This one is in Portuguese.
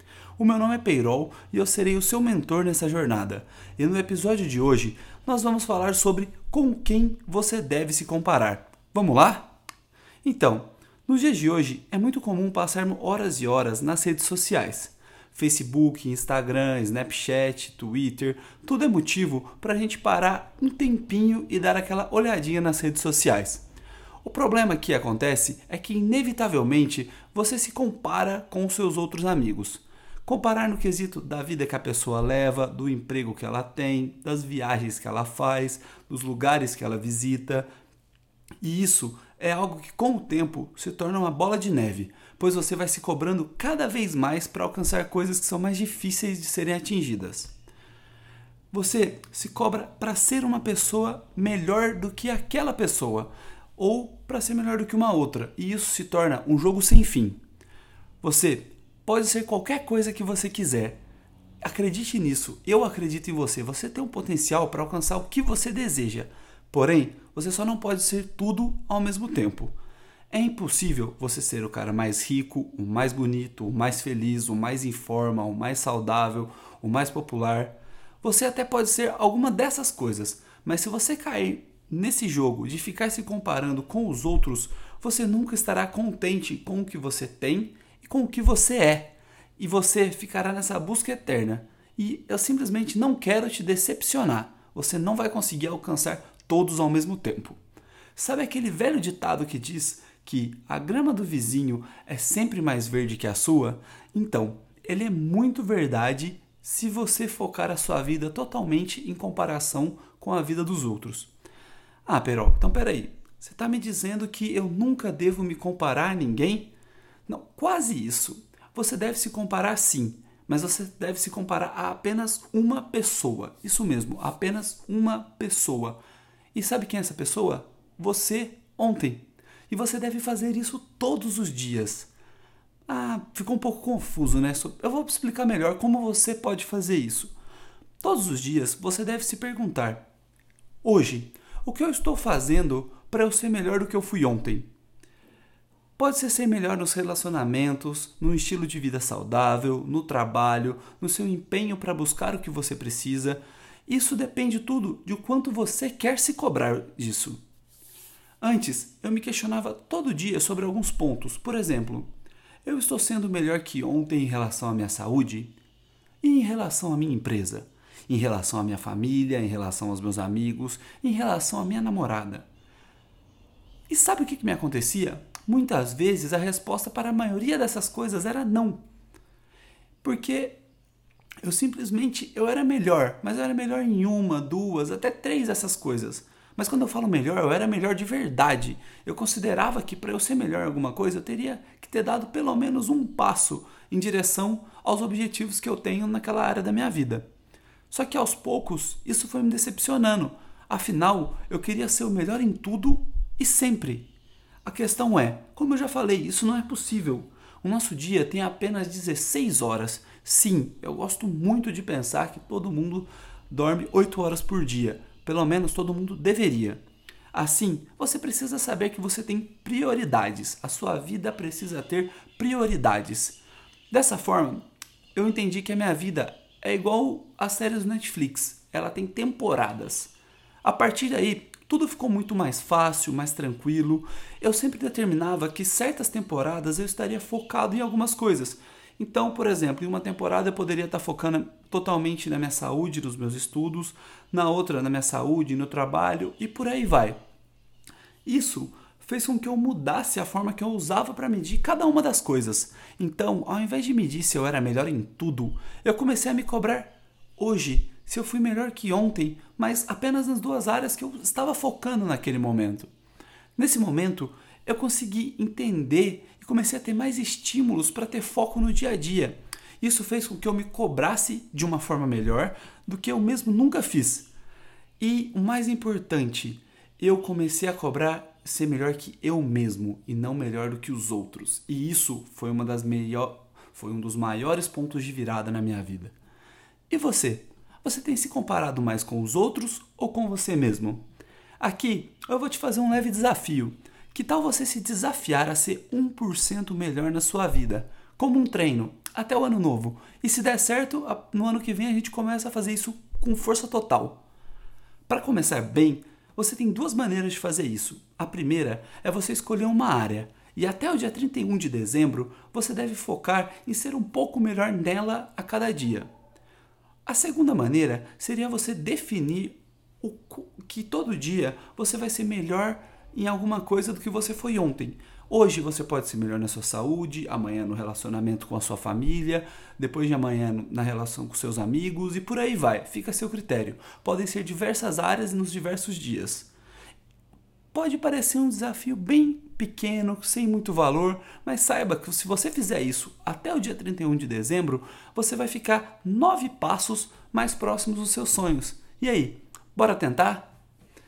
O meu nome é Peirol e eu serei o seu mentor nessa jornada. E no episódio de hoje nós vamos falar sobre com quem você deve se comparar. Vamos lá? Então, nos dias de hoje é muito comum passarmos horas e horas nas redes sociais. Facebook, Instagram, Snapchat, Twitter, tudo é motivo para a gente parar um tempinho e dar aquela olhadinha nas redes sociais. O problema que acontece é que, inevitavelmente, você se compara com os seus outros amigos. Comparar no quesito da vida que a pessoa leva, do emprego que ela tem, das viagens que ela faz, dos lugares que ela visita. E isso é algo que, com o tempo, se torna uma bola de neve, pois você vai se cobrando cada vez mais para alcançar coisas que são mais difíceis de serem atingidas. Você se cobra para ser uma pessoa melhor do que aquela pessoa, ou para ser melhor do que uma outra, e isso se torna um jogo sem fim. Você pode ser qualquer coisa que você quiser. Acredite nisso, eu acredito em você. Você tem o um potencial para alcançar o que você deseja. Porém, você só não pode ser tudo ao mesmo tempo. É impossível você ser o cara mais rico, o mais bonito, o mais feliz, o mais em forma, o mais saudável, o mais popular. Você até pode ser alguma dessas coisas, mas se você cair nesse jogo de ficar se comparando com os outros, você nunca estará contente com o que você tem e com o que você é. E você ficará nessa busca eterna. E eu simplesmente não quero te decepcionar. Você não vai conseguir alcançar todos ao mesmo tempo. Sabe aquele velho ditado que diz que a grama do vizinho é sempre mais verde que a sua? Então, ele é muito verdade se você focar a sua vida totalmente em comparação com a vida dos outros. Ah, Perol, então peraí. Você está me dizendo que eu nunca devo me comparar a ninguém? Não, quase isso. Você deve se comparar sim, mas você deve se comparar a apenas uma pessoa. Isso mesmo, apenas uma pessoa. E sabe quem é essa pessoa? Você ontem. E você deve fazer isso todos os dias. Ah, ficou um pouco confuso, né? Eu vou explicar melhor como você pode fazer isso. Todos os dias você deve se perguntar: hoje, o que eu estou fazendo para eu ser melhor do que eu fui ontem? Pode ser ser melhor nos relacionamentos, no estilo de vida saudável, no trabalho, no seu empenho para buscar o que você precisa, isso depende tudo de o quanto você quer se cobrar disso. Antes, eu me questionava todo dia sobre alguns pontos. Por exemplo, eu estou sendo melhor que ontem em relação à minha saúde? E em relação à minha empresa? Em relação à minha família? Em relação aos meus amigos? Em relação à minha namorada? E sabe o que, que me acontecia? Muitas vezes a resposta para a maioria dessas coisas era não. Porque eu simplesmente eu era melhor, mas eu era melhor em uma, duas, até três dessas coisas. Mas quando eu falo melhor, eu era melhor de verdade. Eu considerava que para eu ser melhor em alguma coisa, eu teria que ter dado pelo menos um passo em direção aos objetivos que eu tenho naquela área da minha vida. Só que aos poucos, isso foi me decepcionando. Afinal, eu queria ser o melhor em tudo e sempre. A questão é, como eu já falei, isso não é possível. O nosso dia tem apenas 16 horas. Sim, eu gosto muito de pensar que todo mundo dorme 8 horas por dia. Pelo menos todo mundo deveria. Assim, você precisa saber que você tem prioridades. A sua vida precisa ter prioridades. Dessa forma, eu entendi que a minha vida é igual às séries do Netflix. Ela tem temporadas. A partir daí, tudo ficou muito mais fácil, mais tranquilo. Eu sempre determinava que certas temporadas eu estaria focado em algumas coisas. Então, por exemplo, em uma temporada eu poderia estar focando totalmente na minha saúde, nos meus estudos, na outra na minha saúde, no trabalho e por aí vai. Isso fez com que eu mudasse a forma que eu usava para medir cada uma das coisas. Então, ao invés de medir se eu era melhor em tudo, eu comecei a me cobrar hoje se eu fui melhor que ontem, mas apenas nas duas áreas que eu estava focando naquele momento. Nesse momento, eu consegui entender comecei a ter mais estímulos para ter foco no dia a dia. Isso fez com que eu me cobrasse de uma forma melhor do que eu mesmo nunca fiz. E o mais importante, eu comecei a cobrar ser melhor que eu mesmo e não melhor do que os outros. E isso foi uma das melhor, foi um dos maiores pontos de virada na minha vida. E você? Você tem se comparado mais com os outros ou com você mesmo? Aqui eu vou te fazer um leve desafio. Que tal você se desafiar a ser 1% melhor na sua vida? Como um treino, até o ano novo. E se der certo, no ano que vem a gente começa a fazer isso com força total. Para começar bem, você tem duas maneiras de fazer isso. A primeira é você escolher uma área. E até o dia 31 de dezembro, você deve focar em ser um pouco melhor nela a cada dia. A segunda maneira seria você definir o que todo dia você vai ser melhor em alguma coisa do que você foi ontem. Hoje você pode ser melhor na sua saúde, amanhã no relacionamento com a sua família, depois de amanhã na relação com seus amigos e por aí vai. Fica a seu critério. Podem ser diversas áreas nos diversos dias. Pode parecer um desafio bem pequeno, sem muito valor, mas saiba que se você fizer isso até o dia 31 de dezembro, você vai ficar nove passos mais próximos dos seus sonhos. E aí, bora tentar?